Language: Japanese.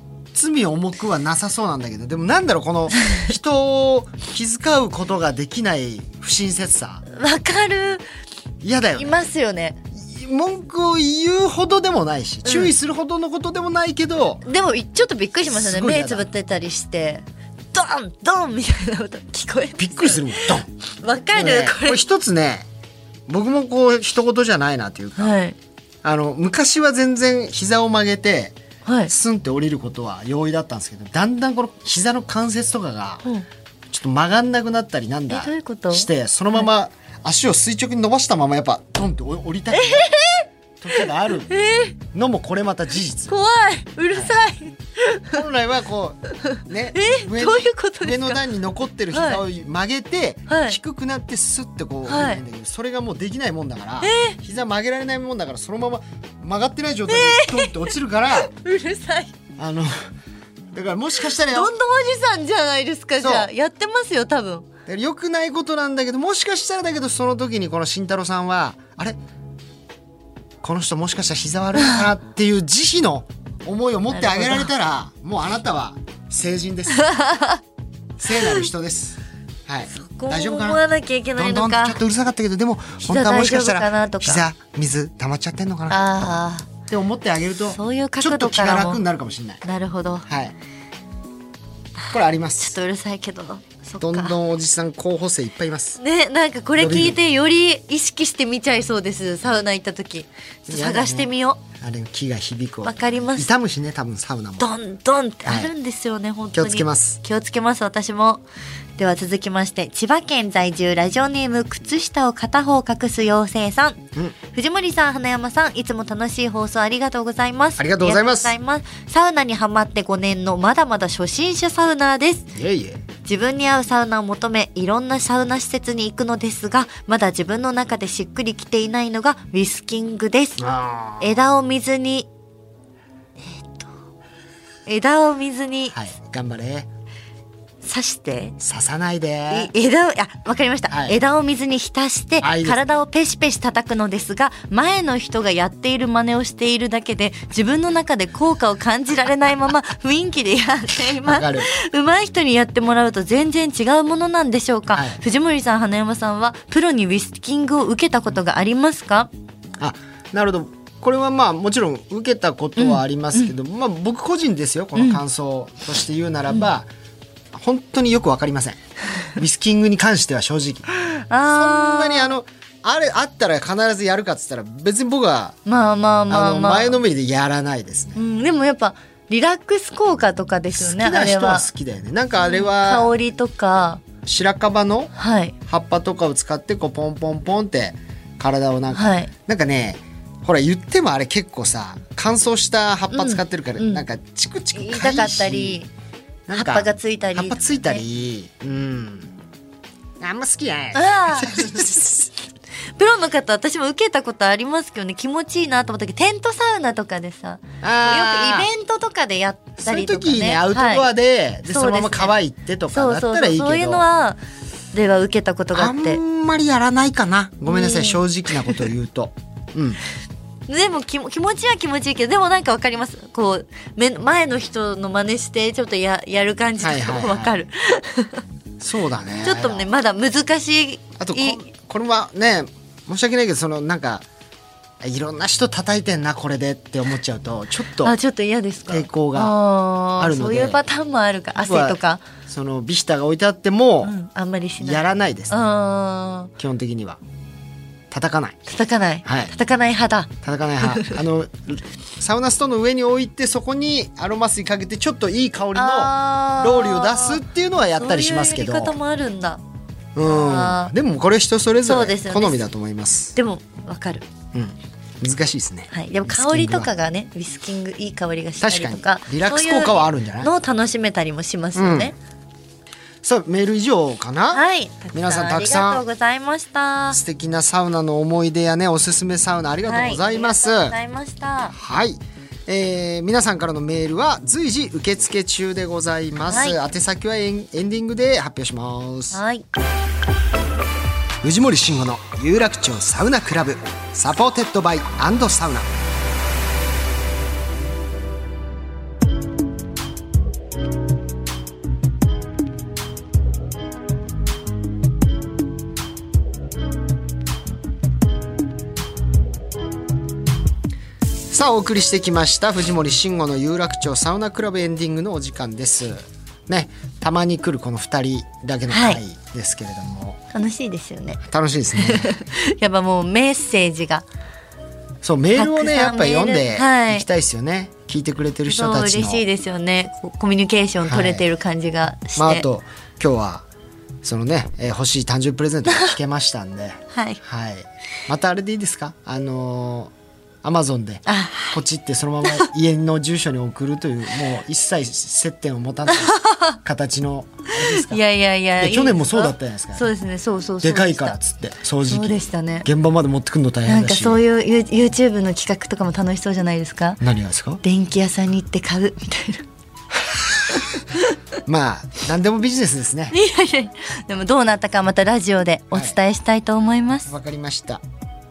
罪重くはなさそうなんだけどでもなんだろうこの人を気遣うことができない不親切さわかる嫌だよ、 いね、ますよね文句を言うほどでもないし注意するほどのことでもないけど、でもちょっとびっくりしましたすねごい嫌目だつぶってたりしてドンドンみたいな音聞こえびっくりするもんドンわかる、でもねこれこれ一つね僕もこう一言じゃないなというかはいあの昔は全然膝を曲げてはいスンって降りることは容易だったんですけどだんだんこの膝の関節とかがうんちょっと曲がんなくなったりなんだえどういうことしてそのまま足を垂直に伸ばしたままやっぱドンって降りたくなる時があるのもこれまた事実怖いうるさい、本来はこうねえ上どういうことですか上の段に残ってる膝を曲げて、はい低くなってスッてこう、は降いりるんだけどそれがもうできないもんだから、膝曲げられないもんだからそのまま曲がってない状態でドンって落ちるから、うるさいあのだからもしかしたらよどんどんおじさんじゃないですかじそうゃあやってますよ多分だから良くないことなんだけどもしかしたらだけどその時にこの慎太郎さんはあれこの人もしかしたら膝悪いのかなっていう慈悲の思いを持ってあげられたらもうあなたは成人です 聖なる人ですはいこう大丈夫思かわななきゃいけなどいんどのんちょかっとうるさかったけどでも本当はもしかした膝大丈夫からなとか膝水溜まっちゃってんのかなあって思ってあげるとそういちうょ角っと度気かがらも楽になるかもしれないあなるほどちょはいこれありまっすとうるさいけどそっかどんどんおじさん候補生いっぱいいますね、なんかこれ聞いてより意識して見ちゃいそうですサウナ行った時ちょっと探してみよあれ木が響く音わかります痛むしね多分サウナもうドンドンってあるんですよね、本当に気をつけます気をつけます私もでは続きまして千葉県在住ラジオネーム靴下を片方隠す妖精さん、藤森さん花山さんいつも楽しい放送ありがとうございますありがとうございますありがとうございますサウナにハマって5年のまだまだ初心者サウナーですいえいえ自分に合うサウナを求めいろんなサウナ施設に行くのですがまだ自分の中でしっくりきていないのがウィスキングですあ枝を水にえーっと枝を水にはい頑張れ刺して刺さないでい枝をあわかりました、はい枝を水に浸してあいいですね体をペシペシ叩くのですが前の人がやっている真似をしているだけで自分の中で効果を感じられな いまま雰囲気でやっていまわかるす上手い人にやってもらうと全然違うものなんでしょうか、はい藤森さん花山さんはプロにウィスキングを受けたことがありますかあなるほどこれはまあもちろん受けたことはありますけど、まあ、僕個人ですよこの感想として言うならば、本当によくわかりま せんウィスキングに関しては正直そんあなにあのあれあったら必ずやるかっつったら別に僕はーまあまあまああのまあ前のめりでやらないですねうん、でもやっぱリラックス効果とかです好きよねあなれ人はは好きだよねなんかあれは香りとか白樺のはい葉っぱとかを使ってこうポンポンポンって体をなんか、はいなんかねほら言ってもあれ結構さ乾燥した葉っぱ使ってるから、なんかチクチク痛かったりなんか葉っぱがついたり葉っぱついたり、うんあんま好きじゃない うんプロの方私も受けたことありますけどね気持ちいいなと思ったけどテントサウナとかでさよあーくイベントとかでやったそういりうとかね時にねアウトドアはいで,、そうですねでそのまま川行ってとかそだうっそうたそらういいけどそういうのはでは受けたことがああってんまりやらないかなごめんなさい、正直なことを言うと、うん、でも気も気持ちは気持ちいいけどでもなんかわかりますこう目前の人の真似してちょっとややる感じとはいかはいもはわいかる、そうだねちょっとねまだ難しいあとこいこれはね申し訳ないけどそのなんかいろんな人叩いてんなこれでって思っちゃうとちょっとあちょっと嫌ですか抵抗があるのでそういうパターンもあるか汗とか、そのビヒタが置いてあってもうん、あんまりしないやらないです、あー基本的には叩かない叩かない、はい叩かない派だ叩かない派あのサウナストーンの上に置いてそこにアロマ水かけてちょっといい香りのあーローリュを出すっていうのはやったりしますけどそういうやり方もあるんだあうーん、でもこれ人それそぞうでれすよね好みだと思いますでもわかる難しいですね、はいでも香りとかがねウィスキングいい香りがしたりと確かかにリラックス効果はあるんじゃないそういうのを楽しめたりもしますよね、さあメール以上かなはい皆さんたくさんありがとうございました素敵なサウナの思い出やねおすすめサウナありがとうございます。はいありはい、がとうございましたえー皆さんからのメールは随時受付中でございます。は宛先はエンエンディングで発表します。はい藤森慎吾の有楽町サウナクラブサポーテッドバイサウナ。さあお送りしてきました藤森慎吾の有楽町サウナクラブエンディングのお時間です。ね、たまに来るこの2人だけのは回いですけれども、楽しいですよね 楽しいですね。やっぱもうメッセージがそうメールをねたやくさんっぱ読んメーでルはいいきたいですよね、聞いてくれてる人そうたち嬉のしいですよねこうコミュニケーション取れてる感じがして、まああと今日はそのね、えー欲しい誕生日プレゼントが聞けましたんで はいはいまたあれでいいですかあのアマゾンであポチってそのまま家の住所に送る というもう一切接点を持たない形 のあれですかいやいやいやいや去年もそうだったじゃよないですかそうですねそうそうそうでかいからっしつって掃除機そうでしたね現場まで持ってくるの大たな変んだかしそういうユー YouTube の企画とかも楽しそうじゃないですか何がですか電気屋さんに行って買うみたいな まあ何でもビジネスですねいやいやでもどうなったかまたラジオでお伝えしたいと思います、わかりました